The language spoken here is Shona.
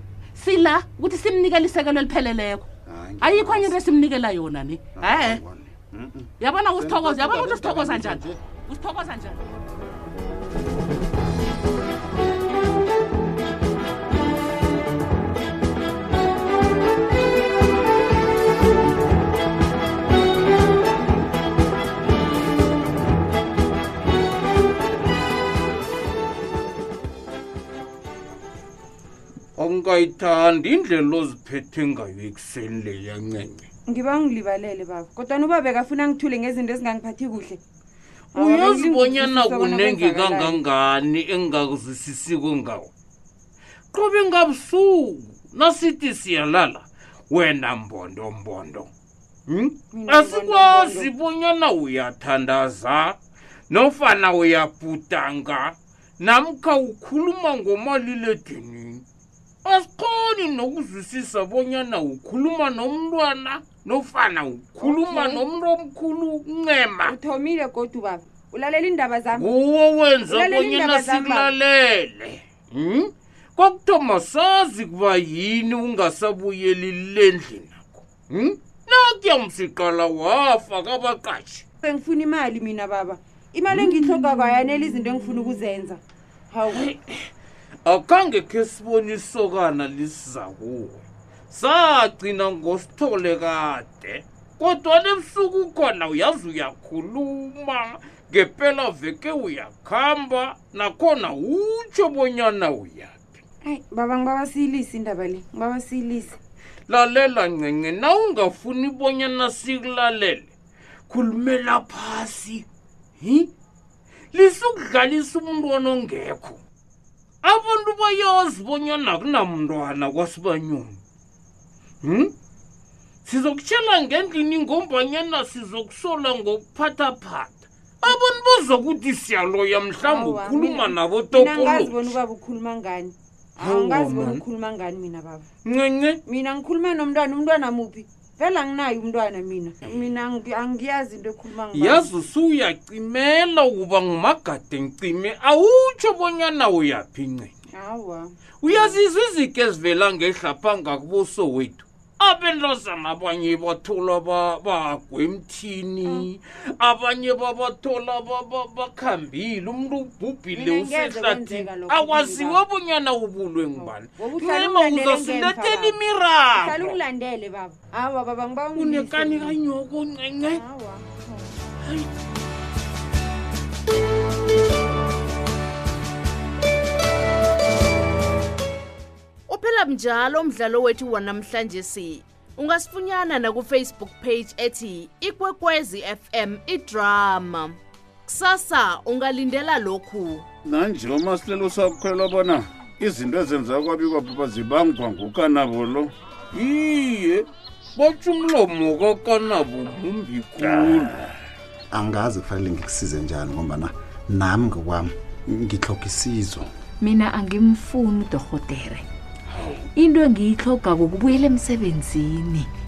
sila ukuthi simnikele isekelo elipheleleko ayikho enye into esimnikela yona ne Ah, e-e yabona usithokoza yabona ukuthi usithokoza njani usithokoza njani angayithandi indlela oziphethe ngayo ekuseni le yancence ngiba ngilibalele baba kodwa uba bekafuna ngithule ngezinto ezingangiphathi kuhle uyazibonyana kunenge kangangani engingakuzwisisiko ngawo qobe ngabusuku nasithi siyalala wena mbondo mbondo Hmm? asikwazi bonyana uyathandaza nofana uyabhudanga namkha ukhuluma ngomaliledinini asikhoni nokuzwisisa bonyana ukhuluma nomntwana nofana ukhuluma Okay. nomntu omkhulu ncema uthomile godu baba ulalela iindaba zami nguwo wenza Ulalela bonyana iindaba zami, baba. sikulalele Hmm? kokuthoma sazi kuba yini ungasabuyeli le ndlini akho Hmm? nakuya msiqala wafa kabaqashi sengifuna imali mina baba imali engiyihloga Hmm. kwayanela izinto engifuna ukuzenza hawu akhange khe sibone isokana lisiza kuwe sagcina ngosithole kade kodwa nebusuku khona uyazi uyakhuluma ngempela veke uyakhamba nakhona utsho bonyana uya hayi baba ngibabasiyilise indaba le ngibabasiyilise lalela ncenye na ungafuni bonyana sikulalele khulumela phasi hi lisukudlalisa umntwana ongekho abantu bayazi bonyana kunamntwana kwasibanyoni hm sizokutshela ngendlini ngombanyana sizokusola ngokuphathaphatha abantu bazokuthi siyaloya mhlawumbe Awa, ukhuluma mina- nabo mina angazi tokolo bona ubaba ukhuluma ngani Hawa, angazi bona man. ukhuluma ngani mina baba ncence mina ngikhuluma nomntwana umntwana muphi vele anginaye umntwana mina mina angi- angiyazi into ekhuluma ngayo yazi usuyacimela ukuba ngumagade ngicime awutsho bonyana uyaphi ncence hawa uyazizwa izinto ezivela ngehlaphanga kubuso wethu abentazana abanye bathola ba- bagwe emthini abanye babathola ba- ba- bakhambile umntu ubhubhile Mina ngeze kwenzeka usehlathini lokho akwaziwa bonyana ubulwe ngubani uhlala ncema ungilandele ngemva, uzosilethela baba. Uhlala imiraro ungilandele baba hawa baba ngiba unekani kanyoko ncence uphela mnjalo umdlalo wethu wanamhlanje si ungasifunyana nakufacebook page ethi ikwekwezi fm idrama kusasa ungalindela lokhu nanje umasilelo usakhwelwa bona izinto ezenzeka kwabikwa baba zibangwa ngukanabo lo iye batsho umlomo kakanabo mumbi khulu angazi kufanele ngikusize njani ngombana nami ngokwami ngitloga isizo mina angimfuni udorhotere into engiyihlogako kubuyela emsebenzini